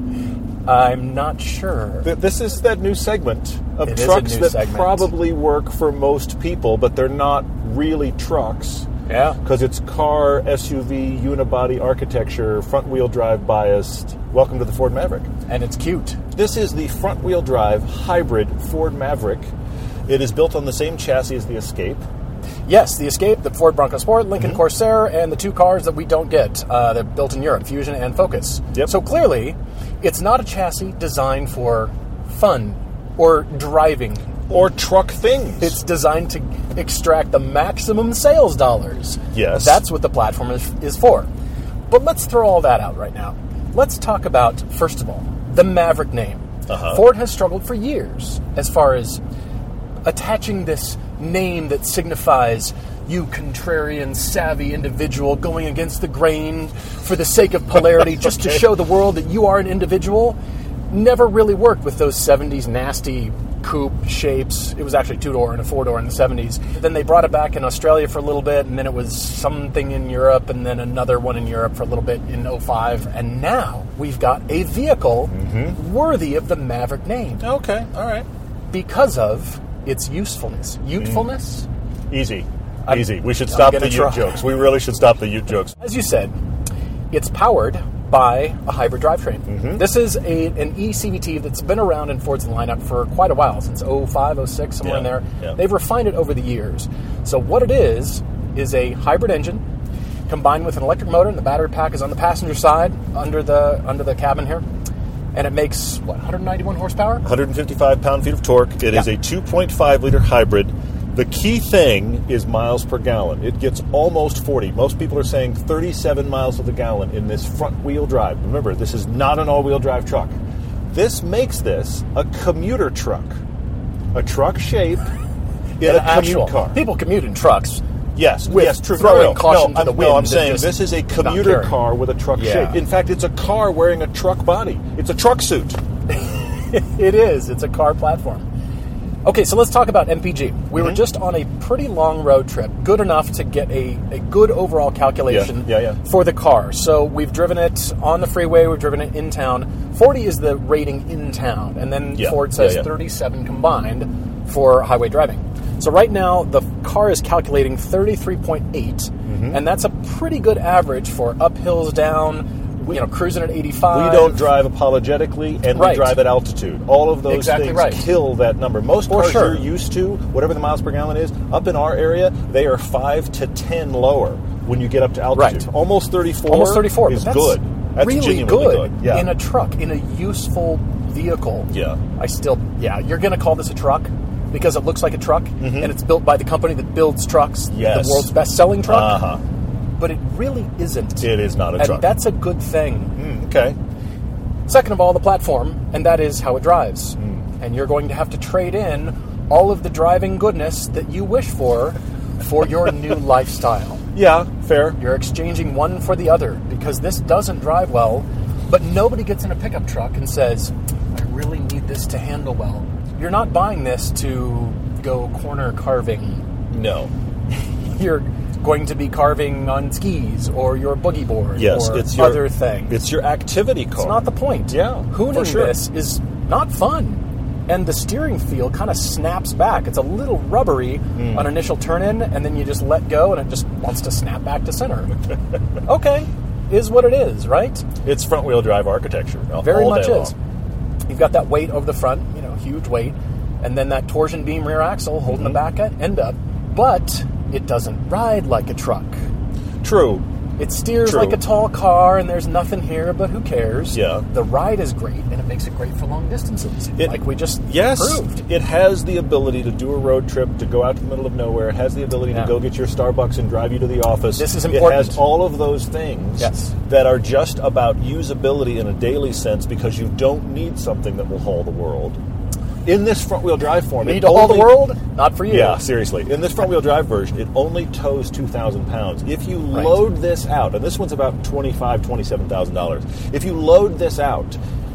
I'm not sure. Th- This is that new segment of It is a trucks new that segment. probably work for most people, but they're not really trucks Yeah. because it's car, SUV, unibody architecture, front wheel drive biased. Welcome to the Ford Maverick. And it's cute. This is the front wheel drive hybrid Ford Maverick. It is built on the same chassis as the Escape. Yes, the Escape, the Ford Bronco Sport, Lincoln Mm-hmm. Corsair, and the two cars that we don't get uh, that are built in Europe, Fusion and Focus. Yep. So clearly, it's not a chassis designed for fun or driving. Or truck things. It's designed to extract the maximum sales dollars. Yes. That's what the platform is, is for. But let's throw all that out right now. Let's talk about, first of all, the Maverick name. Uh-huh. Ford has struggled for years as far as attaching this name that signifies you contrarian, savvy individual going against the grain for the sake of polarity, just to show the world that you are an individual, never really worked with those 70s nasty coupe shapes. It was actually two door and a four door in the 70s. Then they brought it back in Australia for a little bit, and then it was something in Europe, and then another one in Europe for a little bit in 05. And now we've got a vehicle worthy of the Maverick name okay, all right. because of its usefulness. Usefulness, Mm. Easy. I'm- Easy. We should I'm stop gonna the try. Ute jokes. We really should stop the Ute jokes. as you said, it's powered by a hybrid drivetrain. Mm-hmm. This is a, an E eCVT that's been around in Ford's lineup for quite a while, since 05, 06, somewhere Yeah, in there. yeah. They've refined it over the years. So what it is is a hybrid engine combined with an electric motor, and the battery pack is on the passenger side under the under the cabin here, and it makes what 191 horsepower. 155 pound feet of torque. It is Yeah. a 2.5 liter hybrid. The key thing is miles per gallon. It gets almost 40. Most people are saying 37 miles to the gallon in this front wheel drive. Remember, this is not an all wheel drive truck. This makes this a commuter truck, a truck shape in An a commute car. people commute in trucks. Yes, with yes, true. throwing no, no, caution no, to the I'm- wind No, I'm and saying just this is a not commuter caring. car with a truck Yeah. shape. In fact, it's a car wearing a truck body. It's a truck suit. It is. It's a car platform. Okay, so let's talk about MPG. We Mhm. were just on a pretty long road trip, good enough to get a, a good overall calculation Yeah, yeah, yeah. for the car. So we've driven it on the freeway, we've driven it in town. 40 is the rating in town, and then Yeah, Ford yeah, says yeah. 37 combined for highway driving. So right now, the car is calculating 33.8, Mm-hmm. and that's a pretty good average for uphills, down, you know, cruising at 85. We don't drive apologetically, and we Uh, Right. drive at altitude. All of those Exactly things right. kill that number. Most For cars sure. you're used to, whatever the miles per gallon is, up in our area, they are five to ten lower when you get up to altitude. Right. Almost thirty-four. almost 34 is but that's good. That's really genuinely good, Yeah. in a truck in a useful vehicle Yeah. i still yeah you're gonna call this a truck because it looks like a truck and it's built by the company that builds trucks Mm-hmm. Yes. the world's best-selling truck uh-huh. but it really isn't It is not a and truck. that's a good thing Mm, okay. Second of all, the platform, and that is how it drives. Mm. And you're going to have to trade in all of the driving goodness that you wish for for your new lifestyle. Yeah. Fair. You're exchanging one for the other because this doesn't drive well, but nobody gets in a pickup truck and says, I really need this to handle well. You're not buying this to go corner carving. No. You're going to be carving on skis or your boogie board Yes. or it's your other things. It's your activity car. It's not the point. Yeah, for Hooning sure. this is not fun. And the steering feel kind of snaps back. It's a little rubbery Hmm. on initial turn in, and then you just let go and it just wants to snap back to center. okay, is what it is, right? It's front-wheel drive architecture. all- Very all much day is. long. You've got that weight over the front, you know, huge weight, and then that torsion beam rear axle holding the Mm-hmm. back end up, but it doesn't ride like a truck. True. It steers True. like a tall car, and there's nothing here, but who cares? Yeah. The ride is great, and it makes it great for long distances, It- like we just Yes, proved. it has the ability to do a road trip, to go out to the middle of nowhere. It has the ability Yeah. to go get your Starbucks and drive you to the office. This is important. It has all of those things Yes. that are just about usability in a daily sense because you don't need something that will haul the world. In this front wheel drive form, it Need to all the only- world? Not for you. Yeah, seriously. In this front wheel drive version, it only tows 2,000 pounds. If you Right. load this out, and this one's about $25,000, $27,000, if you load this out,